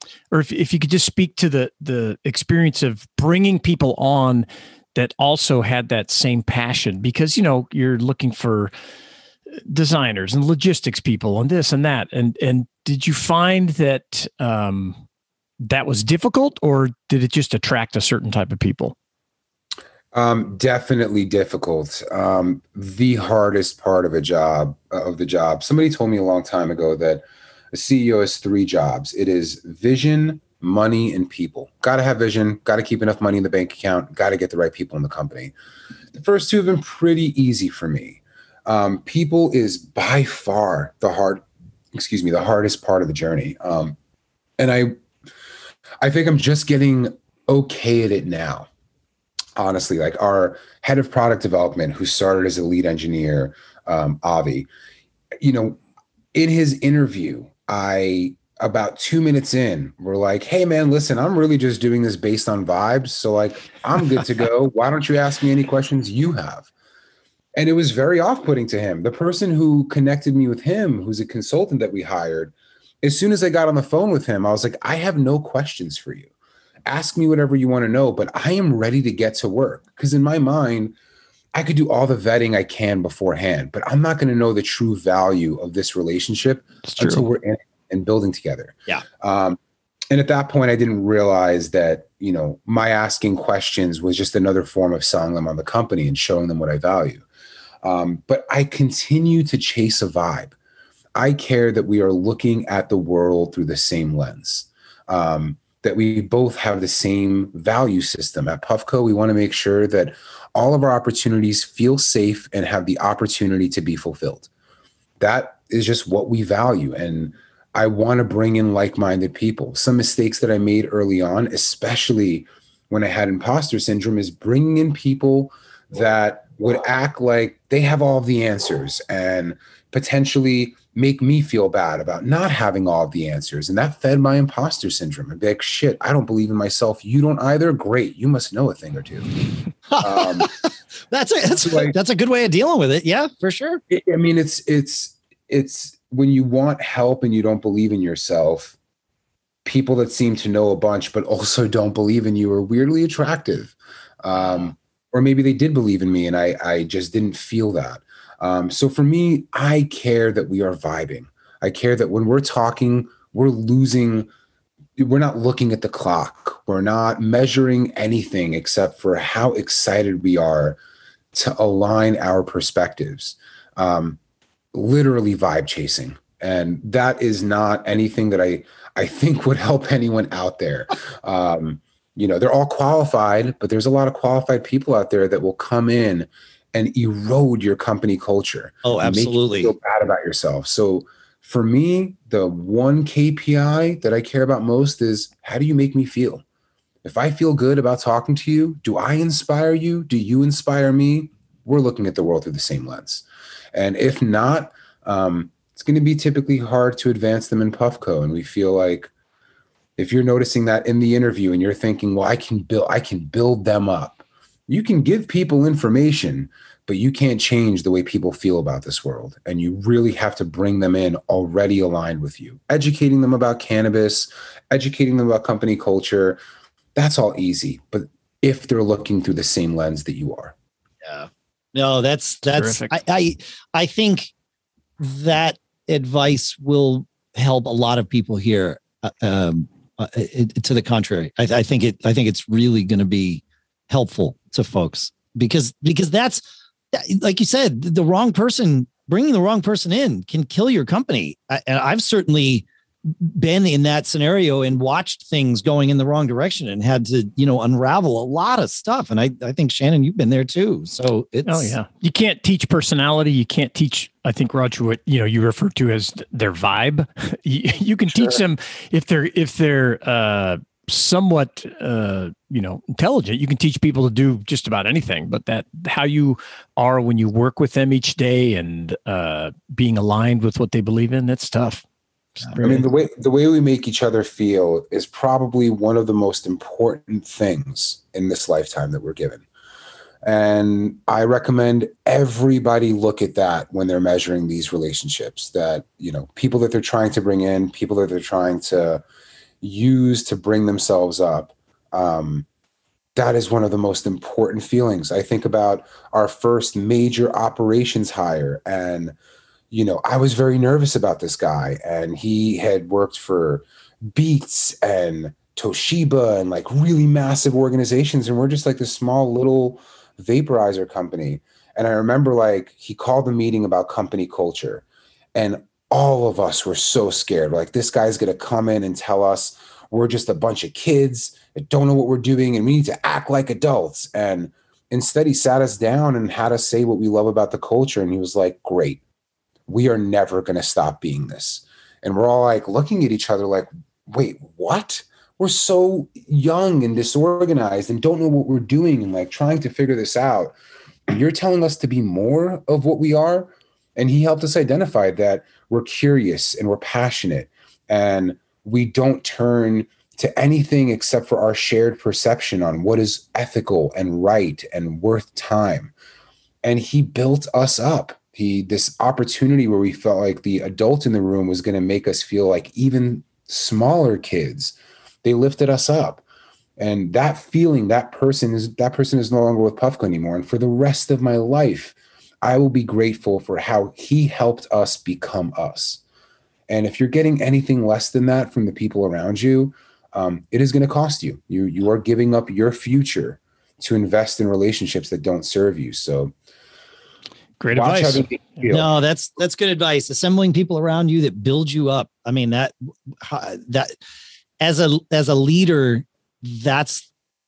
or if, if you could just speak to the the experience of bringing people on that also had that same passion, because you know you're looking for designers and logistics people and this and that and and did you find that um that was difficult or did it just attract a certain type of people Um, definitely difficult. Um, the hardest part of a job of the job. Somebody told me a long time ago that a CEO has three jobs. It is vision, money, and people. Got to have vision. Got to keep enough money in the bank account. Got to get the right people in the company. The first two have been pretty easy for me. Um, people is by far the hard, excuse me, the hardest part of the journey. Um, and I, I think I'm just getting okay at it now. Honestly like our head of product development who started as a lead engineer um, avi you know in his interview i about two minutes in we're like hey man listen i'm really just doing this based on vibes so like i'm good to go. Why don't you ask me any questions you have? And it was very off-putting to him. The person who connected me with him who's a consultant that we hired as soon as i got on the phone with him i was like i have no questions for you ask me whatever you want to know, but I am ready to get to work. Because in my mind, I could do all the vetting I can beforehand, but I'm not going to know the true value of this relationship until we're in and building together. Yeah. Um, and at that point, I didn't realize that you know my asking questions was just another form of selling them on the company and showing them what I value. Um, but I continue to chase a vibe. I care that we are looking at the world through the same lens. Um, that we both have the same value system. At Puffco, we want to make sure that all of our opportunities feel safe and have the opportunity to be fulfilled. That is just what we value. And I want to bring in like minded people. Some mistakes that I made early on, especially when I had imposter syndrome, is bringing in people that would act like they have all the answers and potentially make me feel bad about not having all of the answers. And that fed my imposter syndrome. I'd be like, shit, I don't believe in myself. You don't either. Great. You must know a thing or two. Um, that's a that's, like- that's a good way of dealing with it. Yeah, for sure. I I mean, it's it's it's when you want help and you don't believe in yourself. People that seem to know a bunch but also don't believe in you are weirdly attractive, um, or maybe they did believe in me and I I just didn't feel that. Um, so for me, I care that we are vibing. I care that when we're talking, we're losing. We're not looking at the clock. We're not measuring anything except for how excited we are to align our perspectives. Um, literally vibe chasing, and that is not anything that I I think would help anyone out there. Um, you know, they're all qualified, but there's a lot of qualified people out there that will come in and erode your company culture. Oh, and make you absolutely. feel bad about yourself. So for me, the one KPI that I care about most is how do you make me feel? If I feel good about talking to you, do I inspire you? Do you inspire me? We're looking at the world through the same lens. And if not, um, it's going to be typically hard to advance them in Puffco. And we feel like if you're noticing that in the interview and you're thinking, well, I can build, I can build them up. You can give people information, but you can't change the way people feel about this world. And you really have to bring them in already aligned with you, educating them about cannabis, educating them about company culture. That's all easy. But if they're looking through the same lens that you are. Yeah. No, that's that's Terrific. I, I I think that advice will help a lot of people here. uh, Um, uh, it, to the contrary, I, I think it. I think it's really going to be helpful to folks because because that's like you said, the wrong person bringing the wrong person in can kill your company. I, and I've certainly been in that scenario and watched things going in the wrong direction and had to, you know, unravel a lot of stuff. And I, I think Shannon, you've been there too. So it's oh yeah, you can't teach personality. You can't teach. I think Roger, what you know, you refer to as their vibe. you, you can sure. teach them if they're if they're uh, somewhat uh, you know intelligent. You can teach people to do just about anything. But that how you are when you work with them each day and uh, being aligned with what they believe in, that's tough. I mean, the way the way we make each other feel is probably one of the most important things in this lifetime that we're given. And I recommend everybody look at that when they're measuring these relationships. That you know, people that they're trying to bring in, people that they're trying to use to bring themselves up. Um, that is one of the most important feelings. I think about our first major operations hire and you know, I was very nervous about this guy, and he had worked for Beats and Toshiba and like really massive organizations, and we're just like this small little vaporizer company. And I remember like he called the meeting about company culture, and all of us were so scared. Like this guy's gonna come in and tell us we're just a bunch of kids that don't know what we're doing, and we need to act like adults. And instead, he sat us down and had us say what we love about the culture, and he was like, "Great." we are never going to stop being this. And we're all like looking at each other like, wait, what? We're so young and disorganized and don't know what we're doing and like trying to figure this out. You're telling us to be more of what we are. And he helped us identify that we're curious and we're passionate and we don't turn to anything except for our shared perception on what is ethical and right and worth time. And he built us up. He this opportunity where we felt like the adult in the room was going to make us feel like even smaller kids they lifted us up. And that feeling that person is that person is no longer with puffco anymore. And for the rest of my life i will be grateful for how he helped us become us and if you're getting anything less than that from the people around you um, it is going to cost you you you are giving up your future to invest in relationships that don't serve you so Great Watch advice. No, that's that's good advice. Assembling people around you that build you up. I mean that that as a as a leader, that's